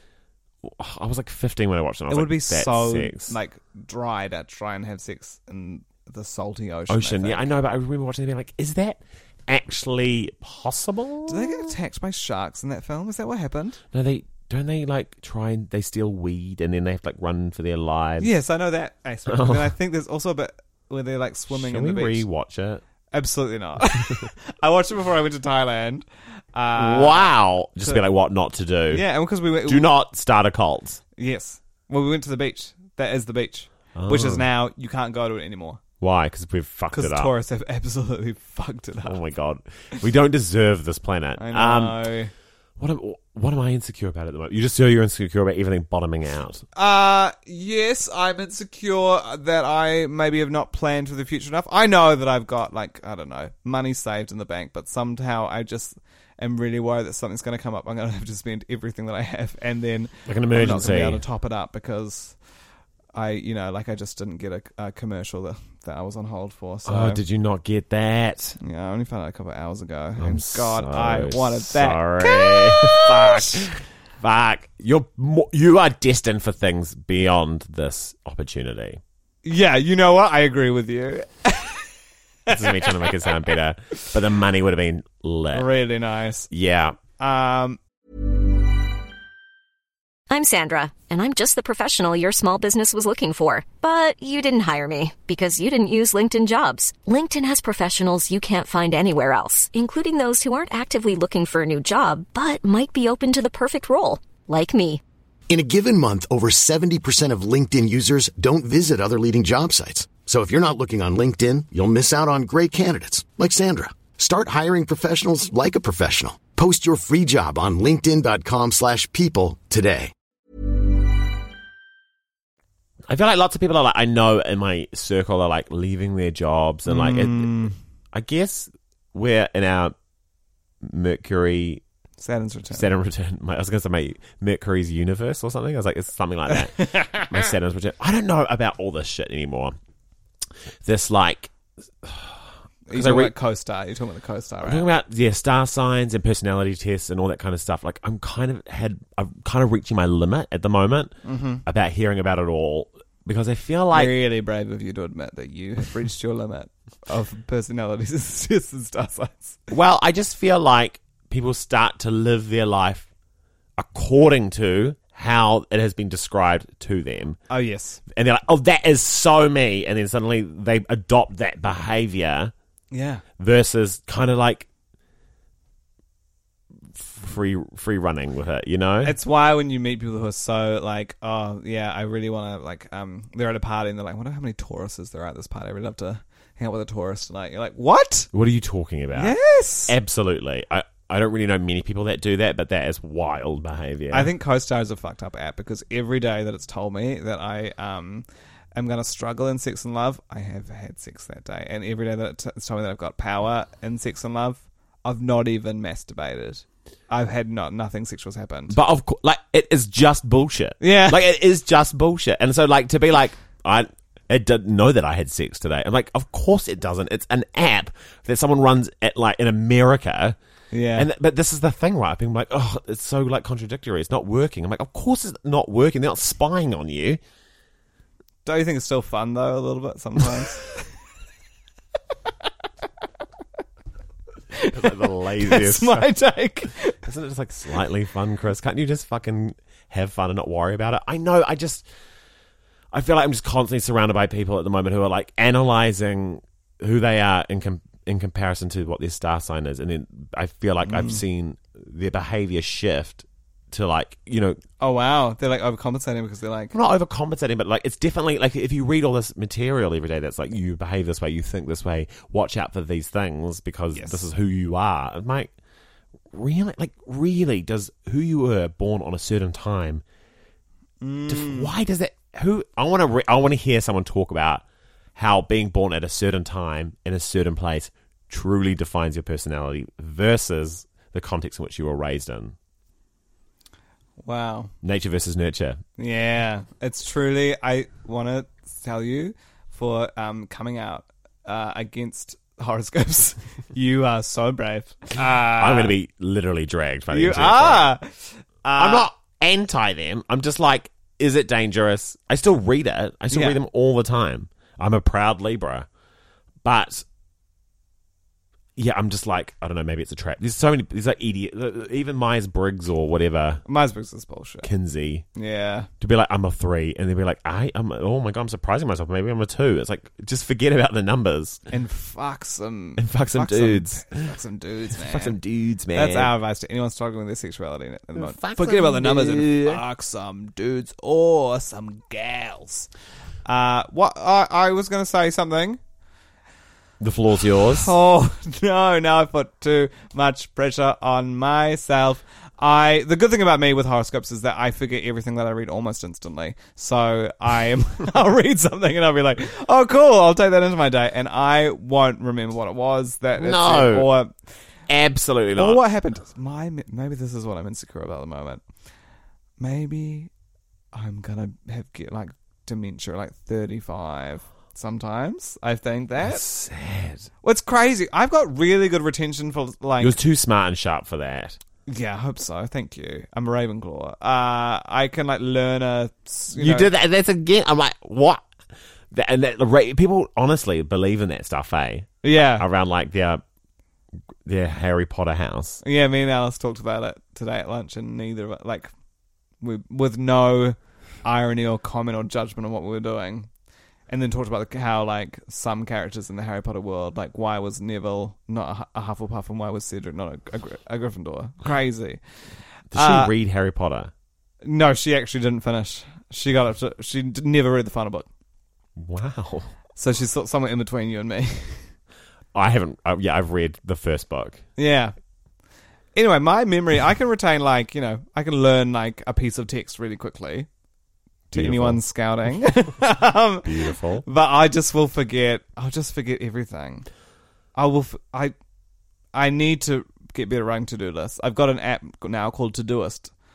I was like 15 when I watched it. and I It was would be like, "That's so sex. like dry to try and have sex in the salty ocean. I ocean. Yeah, think. I know, but I remember watching it being like, is that actually possible? Did they get attacked by sharks in that film? Is that what happened? No, they don't. They like try and they steal weed and then they have to like run for their lives. Yes, I know that aspect. And I think there's also a bit where they're like swimming Oh. Shall in the we beach. rewatch it? Absolutely not. I watched it before I went to Thailand. Uh, wow, just be like what not to do. Yeah, and because we went, do not start a cult. Yes. Well, we went to the beach. That is the beach, which is now you can't go to it anymore Why? Because we've fucked because it Oh. up. tourists have absolutely fucked it Oh up. my god, we don't deserve this planet. I Um, know. what am what am I insecure about at the moment? You just know you're insecure about everything bottoming out. Uh, yes, I'm insecure that I maybe have not planned for the future enough. I know that I've got, like, I don't know, money saved in the bank, but somehow I just am really worried that something's going to come up. I'm going to have to spend everything that I have and then Like an I'm not emergency. going to be able to top it up because I, you know, like I just didn't get a, a commercial that, that I was on hold for. So. Oh, did you not get that? Yeah, I only found out a couple of hours ago. I'm and God, so I wanted sorry. that. Fuck. Fuck. You're mo- you are destined for things beyond this opportunity. Yeah, you know what? I agree with you. This is me trying to make it sound better, but the money would have been lit. Really nice. Yeah. Um, I'm Sandra, and I'm just the professional your small business was looking for. But you didn't hire me because you didn't use LinkedIn jobs. LinkedIn has professionals you can't find anywhere else, including those who aren't actively looking for a new job but might be open to the perfect role, like me. In a given month, over 70% of LinkedIn users don't visit other leading job sites. So if you're not looking on LinkedIn, you'll miss out on great candidates like Sandra. Start hiring professionals like a professional. Post your free job on linkedin.com/people slash people today. I feel like lots of people are like I know in my circle are like leaving their jobs and like it, I guess we're in our Mercury Saturn's return. Saturn return. My, I was going to say my Mercury's universe or something. I was like, it's something like that. my Saturn's return. I don't know about all this shit anymore. This like You're 'cause I talking re- about co-star. You're talking about the co-star, I'm right? talking about yeah star signs and personality tests and all that kind of stuff. Like I'm kind of had I'm kind of reaching my limit at the moment about hearing about it all because I feel like really brave of you to admit that you have reached your limit of personalities and star signs. Well, I just feel like people start to live their life according to how it has been described to them. Oh, yes. And they're like, oh, that is so me. And then suddenly they adopt that behavior Yeah. versus kind of like free free running with it, you know? It's why when you meet people who are so like, oh yeah, I really want to like, um, they're at a party and they're like, I wonder how many Tauruses there are at this party. I would love to hang out with a Taurus tonight. You're like, what? what are you talking about? Yes. Absolutely. I, I don't really know many people that do that, but that is wild behavior. I think CoStar is a fucked up app because every day that it's told me that I um am going to struggle in sex and love, I have had sex that day, and every day that it t- it's told me that I've got power in sex and love, I've not even masturbated. I've had not nothing sexual's happened. But of course, like it is just bullshit. Yeah. like it is just bullshit. And so, like to be like, I it didn't know that I had sex today. I'm like, of course it doesn't. It's an app that someone runs at like in America. Yeah. And th- but this is the thing, right? People are like, oh, it's so like contradictory. It's not working. I'm like, of course it's not working. They're not spying on you. Don't you think it's still fun though, a little bit sometimes? It's like the laziest. That's my take. Isn't it just like slightly fun, Chris? Can't you just fucking have fun and not worry about it? I know. I just, I feel like I'm just constantly surrounded by people at the moment who are like analyzing who they are in com- in comparison to what their star sign is, and then I feel like I've seen their behavior shift to like you know Oh wow, they're like overcompensating because they're like, not overcompensating, but like it's definitely like if you read all this material every day that's like you behave this way, you think this way, watch out for these things because this is who you are. I'm like, really, like really, does who you were born on a certain time? def- why does that who I want to re- I want to hear someone talk about how being born at a certain time in a certain place truly defines your personality versus the context in which you were raised in. Wow. Nature versus nurture. Yeah, it's truly. I want to tell you for um, coming out uh, against horoscopes. you are so brave. Uh, I'm going to be literally dragged by the you internet for it. are. I'm not anti them. I'm just like, is it dangerous? I still read it. I still Yeah. read them all the time. I'm a proud Libra, but yeah, I'm just like, I don't know. Maybe it's a trap. There's so many. There's like idiot. uh, Even Myers Briggs or whatever Myers Briggs is bullshit. Kinsey Yeah. to be like, I'm a three, and then be like, I am. Oh my god, I'm surprising myself. Maybe I'm a two. It's like just forget about the numbers. And fuck some. And fuck some dudes. fuck some dudes, man. Fuck some dudes, man. That's our advice to anyone struggling with their sexuality at the moment. fuck Forget about the some numbers dude. and fuck some dudes or some gals. Uh, what I, I was going to say something. the floor's yours. Oh no! Now I put too much pressure on myself. I the good thing about me with horoscopes is that I forget everything that I read almost instantly. So I am I'll read something and I'll be like, oh cool, I'll take that into my day, and I won't remember what it was that it No. said or Absolutely or not. what happened. My maybe this is what I'm insecure about at the moment. Maybe I'm gonna have get like dementia at like 35. Sometimes I think that Sad. What's crazy? I've got really good retention for like. You're too smart and sharp for that. yeah, I hope so. Thank you. I'm a Ravenclaw. Uh, I can like learn a. s- You, You know- did that. That's again. I'm like, what? That, and that the ra- people honestly believe in that stuff, eh? Yeah, Around like their their Harry Potter house. yeah. Me and Alice talked about it today at lunch, and neither of us like we, with no irony or comment or judgment on what we were doing, and then talked about how like some characters in the Harry Potter world, like why was Neville not a, Hu- a Hufflepuff and why was Cedric not a, a, Gry- a Gryffindor? Crazy. Did Uh, she read Harry Potter? No, she actually didn't finish. She got up to. She d- never read the final book. Wow. So she's sort of somewhere in between you and me. I haven't. Uh, yeah, I've read the first book. yeah. Anyway, my memory, I can retain like you know, I can learn like a piece of text really quickly to Beautiful. anyone scouting. um, Beautiful. but I just will forget. I'll just forget everything. I will. F- I. I need to get better at writing to do lists. I've got an app now called Todoist,